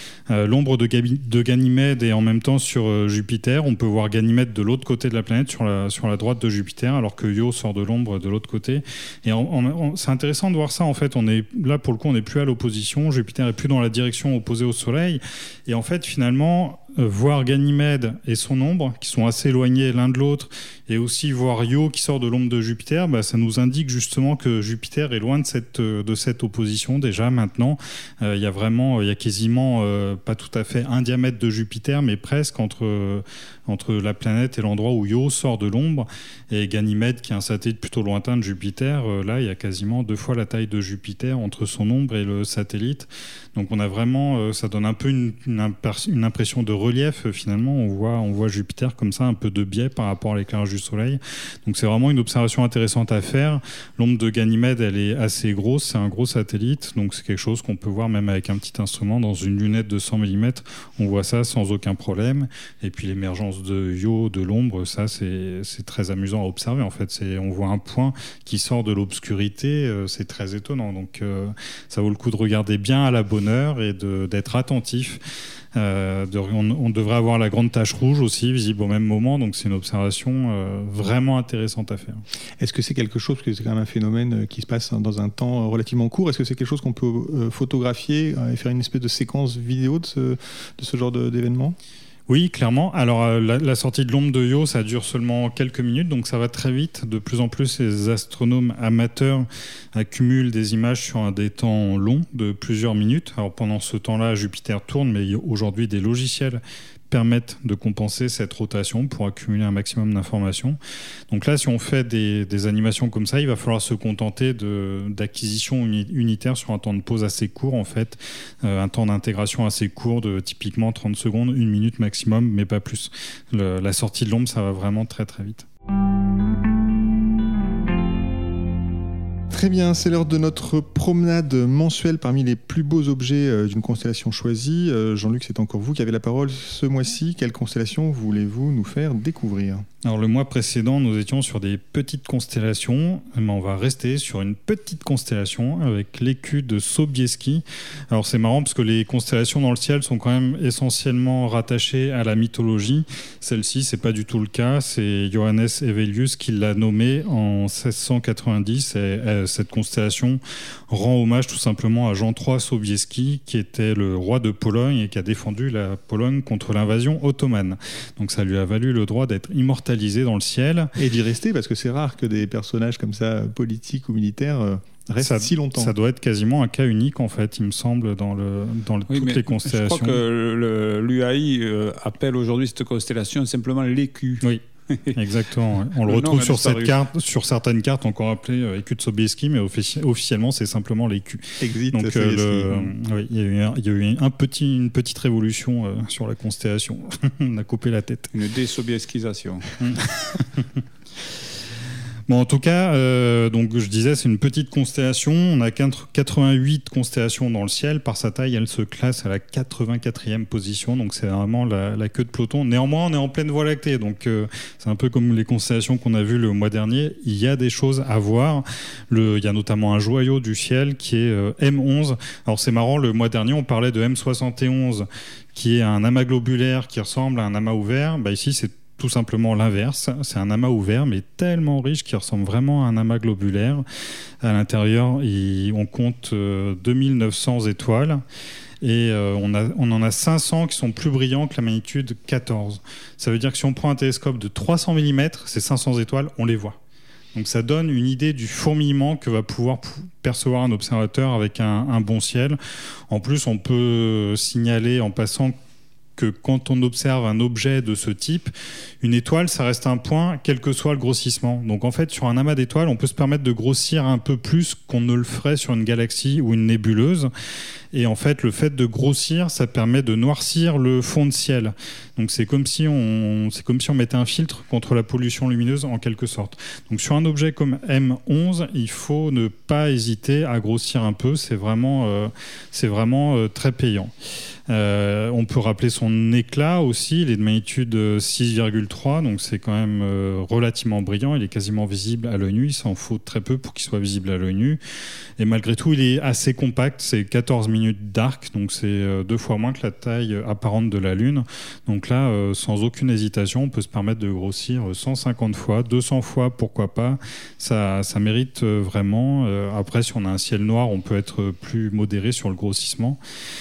Euh, l'ombre de, de, Ganymède est en même temps sur euh, Jupiter. On peut voir Ganymède de l'autre côté de la planète, sur la, sur la droite de Jupiter, alors que Io sort de l'ombre de l'autre côté. Et c'est intéressant de voir ça. En fait, on est là pour le coup, on n'est plus à l'opposition. Jupiter est plus dans la direction opposée au Soleil. Et en fait, finalement, voir Ganymède et son ombre, qui sont assez éloignés l'un de l'autre, et aussi voir Io qui sort de l'ombre de Jupiter, bah, ça nous indique justement que Jupiter est loin de cette, de cette opposition déjà maintenant. Euh, il y a vraiment, il y a quasiment euh, pas tout à fait un diamètre de Jupiter, mais presque entre, entre la planète et l'endroit où Io sort de l'ombre. Et Ganymède, qui est un satellite plutôt lointain de Jupiter, euh, là, il y a quasiment deux fois la taille de Jupiter entre son ombre et le satellite. Donc on a vraiment, euh, ça donne un peu une, impression de relief euh, finalement. On voit, on voit Jupiter comme ça, un peu de biais par rapport à l'éclairage du Soleil. Donc c'est vraiment une observation intéressante à faire. L'ombre de Ganymède, elle est assez grosse, c'est un gros satellite, donc c'est quelque chose qu'on peut voir même avec un petit instrument dans une lunette de 100 mm. On voit ça sans aucun problème. Et puis l'émergence de Io, de l'ombre, ça c'est très amusant à observer en fait. On voit un point qui sort de l'obscurité, euh, c'est très étonnant. Donc euh, ça vaut le coup de regarder bien à la bonne heure et d'être attentif. Euh, on, devrait avoir la grande tache rouge aussi, visible au même moment, donc c'est une observation vraiment intéressante à faire. Est-ce que c'est quelque chose, parce que c'est quand même un phénomène qui se passe dans un temps relativement court, est-ce que c'est quelque chose qu'on peut photographier et faire une espèce de séquence vidéo de ce, de ce genre d'événement? Oui, clairement. Alors, euh, la, sortie de l'ombre de Yo, ça dure seulement quelques minutes, donc ça va très vite. De plus en plus, les astronomes amateurs accumulent des images sur des temps longs de plusieurs minutes. Alors, pendant ce temps-là, Jupiter tourne, mais aujourd'hui, des logiciels permettent de compenser cette rotation pour accumuler un maximum d'informations. Donc là, si on fait des, animations comme ça, il va falloir se contenter d'acquisition unitaire sur un temps de pause assez court, en fait, euh, un temps d'intégration assez court de typiquement 30 secondes, une minute maximum, mais pas plus. la sortie de l'ombre, ça va vraiment très très vite. Très bien, c'est l'heure de notre promenade mensuelle parmi les plus beaux objets euh, d'une constellation choisie. Euh, Jean-Luc, c'est encore vous qui avez la parole ce mois-ci. Quelle constellation voulez-vous nous faire découvrir Alors le mois précédent, nous étions sur des petites constellations, mais on va rester sur une petite constellation avec l'écu de Sobieski. Alors c'est marrant parce que les constellations dans le ciel sont quand même essentiellement rattachées à la mythologie. Celle-ci, c'est pas du tout le cas. C'est Johannes Evelius qui l'a nommée en 1690. Et, cette constellation rend hommage tout simplement à Jean III Sobieski, qui était le roi de Pologne et qui a défendu la Pologne contre l'invasion ottomane. Donc ça lui a valu le droit d'être immortalisé dans le ciel. Et d'y rester, parce que c'est rare que des personnages comme ça, politiques ou militaires, euh, restent si longtemps. Ça doit être quasiment un cas unique en fait, il me semble, dans, le, dans toutes les constellations. Je crois que l'UAI euh, appelle aujourd'hui cette constellation simplement l'écu. Oui, Exactement. On le, retrouve sur cette carte, sur certaines cartes encore appelées euh, écu de Sobieski, mais officiellement c'est simplement l'écu. Donc euh, il y, a eu, un, petit, une petite révolution euh, sur la constellation. on a coupé la tête. Une désobieskisation. Bon, en tout cas, euh, donc je disais, c'est une petite constellation. On a 88 constellations dans le ciel. Par sa taille, elle se classe à la 84e position. Donc c'est vraiment la, queue de peloton. Néanmoins, on est en pleine voie lactée. Donc euh, c'est un peu comme les constellations qu'on a vues le mois dernier. Il y a des choses à voir. Le, il y a notamment un joyau du ciel qui est euh, M11. Alors c'est marrant, le mois dernier, on parlait de M71 qui est un amas globulaire qui ressemble à un amas ouvert. Bah, ici, c'est tout simplement l'inverse. C'est un amas ouvert, mais tellement riche qu'il ressemble vraiment à un amas globulaire. À l'intérieur, on compte 2900 euh, étoiles. Et euh, on, on, en a 500 qui sont plus brillants que la magnitude 14. Ça veut dire que si on prend un télescope de 300 mm, ces 500 étoiles, on les voit. Donc ça donne une idée du fourmillement que va pouvoir percevoir un observateur avec un, un bon ciel. En plus, on peut signaler en passant que quand on observe un objet de ce type, une étoile, ça reste un point, quel que soit le grossissement. Donc en fait, sur un amas d'étoiles, on peut se permettre de grossir un peu plus qu'on ne le ferait sur une galaxie ou une nébuleuse. Et en fait, le fait de grossir, ça permet de noircir le fond de ciel. Donc c'est comme si on, comme si on mettait un filtre contre la pollution lumineuse en quelque sorte. Donc sur un objet comme M11, il faut ne pas hésiter à grossir un peu. C'est vraiment, euh, vraiment euh, très payant. Euh, on peut rappeler son éclat aussi, il est de magnitude 6,3, donc c'est quand même euh, relativement brillant, il est quasiment visible à l'œil nu, il s'en faut très peu pour qu'il soit visible à l'œil nu. Et malgré tout, il est assez compact, c'est 14 minutes d'arc, donc c'est euh, deux fois moins que la taille apparente de la Lune. Donc là, sans aucune hésitation, on peut se permettre de grossir 150 fois, 200 fois, pourquoi pas. Ça, ça mérite vraiment. après, si on a un ciel noir, on peut être plus modéré sur le grossissement.